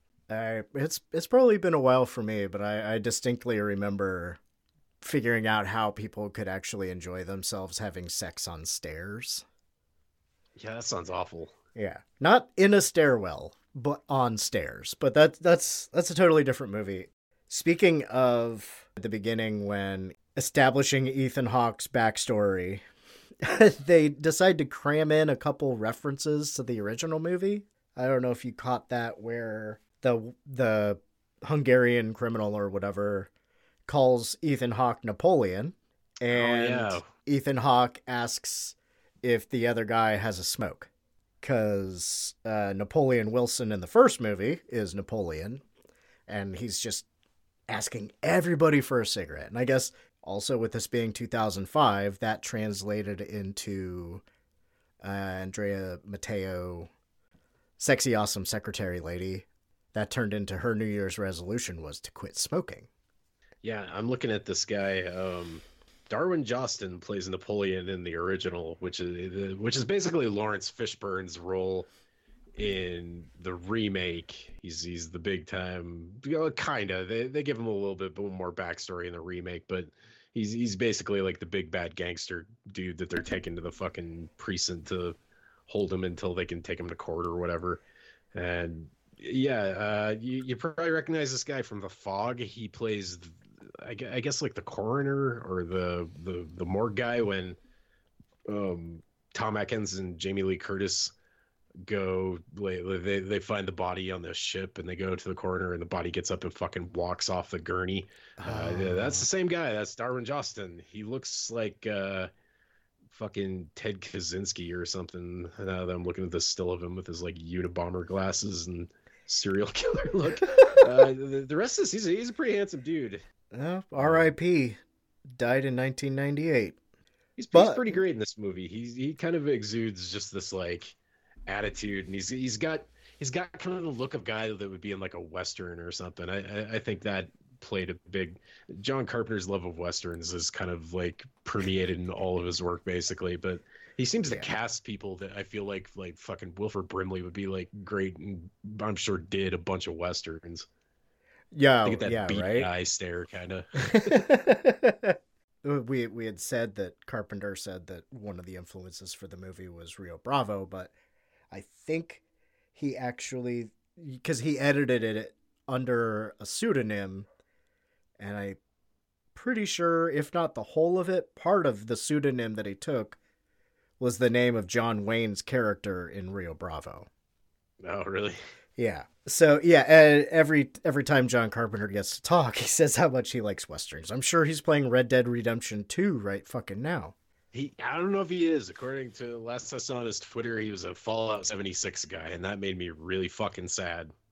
I, it's it's probably been a while for me but i i distinctly remember figuring out how people could actually enjoy themselves having sex on stairs Yeah, that sounds awful. Yeah, not in a stairwell, but on stairs. But that that's that's a totally different movie. Speaking of the beginning, when establishing Ethan Hawke's backstory, they decide to cram in a couple references to the original movie. I don't know if you caught that, where the the Hungarian criminal or whatever calls Ethan Hawke Napoleon, oh, and yeah. Ethan Hawke asks if the other guy has a smoke because uh, Napoleon Wilson in the first movie is Napoleon, and he's just asking everybody for a cigarette. And I guess also with this being 2005, that translated into uh, Andrea Matteo, sexy awesome secretary lady. That turned into her New Year's resolution was to quit smoking. Yeah, I'm looking at this guy. Um, Darwin Joston plays Napoleon in the original, which is which is basically Laurence Fishburne's role in the remake. He's he's the big time, you know, kinda. They they give him a little bit more backstory in the remake, but he's he's basically like the big bad gangster dude that they're taking to the fucking precinct to hold him until they can take him to court or whatever. And Yeah, uh, you, you probably recognize this guy from The Fog. He plays, I, I guess, like the coroner or the the the morgue guy when um, Tom Atkins and Jamie Lee Curtis go. They they find the body on the ship and they go to the coroner and the body gets up and fucking walks off the gurney. Uh, yeah, that's the same guy. That's Darwin Joston. He looks like uh, fucking Ted Kaczynski or something. Now that I'm looking at the still of him with his like Unabomber glasses and serial killer look. uh, the, the rest of this, he's he's a pretty handsome dude. Well, R.I.P. Died in 1998. He's, he's pretty great in this movie. He's he kind of exudes just this like attitude, and he's he's got he's got kind of the look of guy that would be in like a western or something. I I, I think that played a big. John Carpenter's love of westerns is kind of like permeated in all of his work basically, but. He seems to cast people that I feel like like fucking Wilford Brimley would be like great and I'm sure did a bunch of westerns. Yeah, get that yeah, beat right. eye stare kind of. we we had said that Carpenter said that one of the influences for the movie was Rio Bravo, but I think he actually because he edited it under a pseudonym, and I pretty sure if not the whole of it, part of the pseudonym that he took was the name of John Wayne's character in Rio Bravo. Oh really? Yeah. So yeah, every every time John Carpenter gets to talk, he says how much he likes westerns. I'm sure he's playing Red Dead Redemption 2 right fucking now. He, I don't know if he is. According to last I saw on his Twitter, he was a Fallout 76 guy, and that made me really fucking sad.